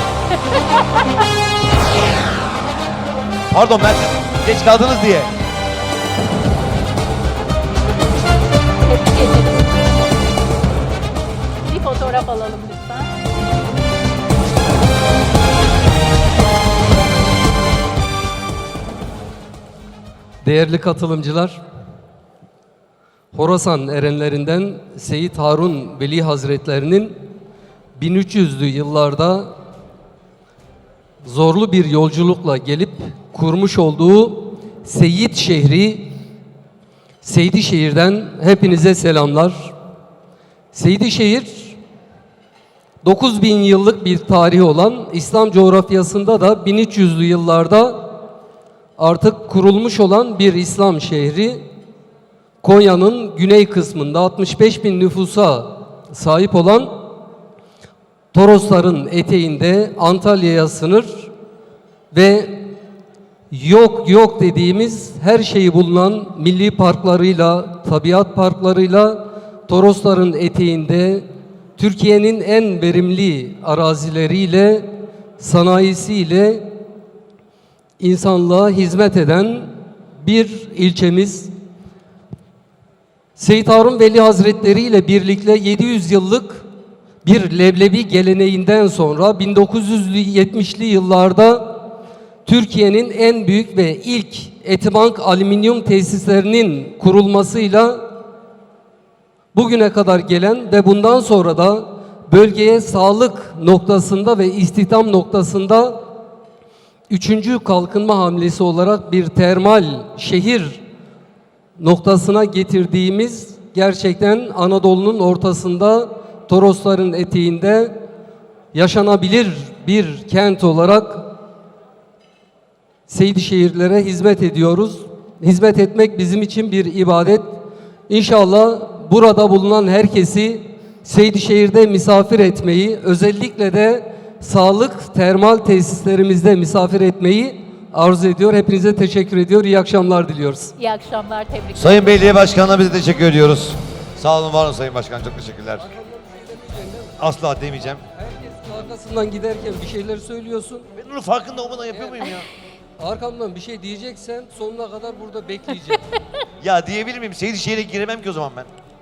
Pardon ben geç kaldınız diye. Tebrik ederim. Bir fotoğraf alalım lütfen. Değerli katılımcılar, Horasan erenlerinden Seyit Harun Veli Hazretlerinin 1300'lü yıllarda zorlu bir yolculukla gelip kurmuş olduğu Seyit şehri Seydişehir'den hepinize selamlar. Seydişehir 9000 yıllık bir tarihi olan İslam coğrafyasında da 1300'lü yıllarda artık kurulmuş olan bir İslam şehri Konya'nın güney kısmında 65 bin nüfusa sahip olan Torosların eteğinde Antalya'ya sınır ve yok yok dediğimiz her şeyi bulunan milli parklarıyla, tabiat parklarıyla Torosların eteğinde Türkiye'nin en verimli arazileriyle, sanayisiyle insanlığa hizmet eden bir ilçemiz. Seyit Harun Veli Hazretleri ile birlikte 700 yıllık bir leblebi geleneğinden sonra 1970'li yıllarda Türkiye'nin en büyük ve ilk Etibank alüminyum tesislerinin kurulmasıyla bugüne kadar gelen ve bundan sonra da bölgeye sağlık noktasında ve istihdam noktasında üçüncü kalkınma hamlesi olarak bir termal şehir noktasına getirdiğimiz gerçekten Anadolu'nun ortasında Torosların eteğinde yaşanabilir bir kent olarak Seydişehirlere hizmet ediyoruz. Hizmet etmek bizim için bir ibadet. İnşallah burada bulunan herkesi Seydişehir'de misafir etmeyi, özellikle de sağlık termal tesislerimizde misafir etmeyi arzu ediyor. Hepinize teşekkür ediyor. İyi akşamlar diliyoruz. İyi akşamlar, tebrik ederim. Sayın Belediye Başkanı'na biz de teşekkür ediyoruz. Sağ olun var olun Sayın Başkan çok teşekkürler. Asla demeyeceğim. Herkes arkasından giderken bir şeyler söylüyorsun. Ben onun farkında olmadan yapıyor muyum ya? Arkamdan bir şey diyeceksen sonuna kadar burada bekleyeceğim. Ya diyebilir miyim? Seydişehir'e giremem ki o zaman ben.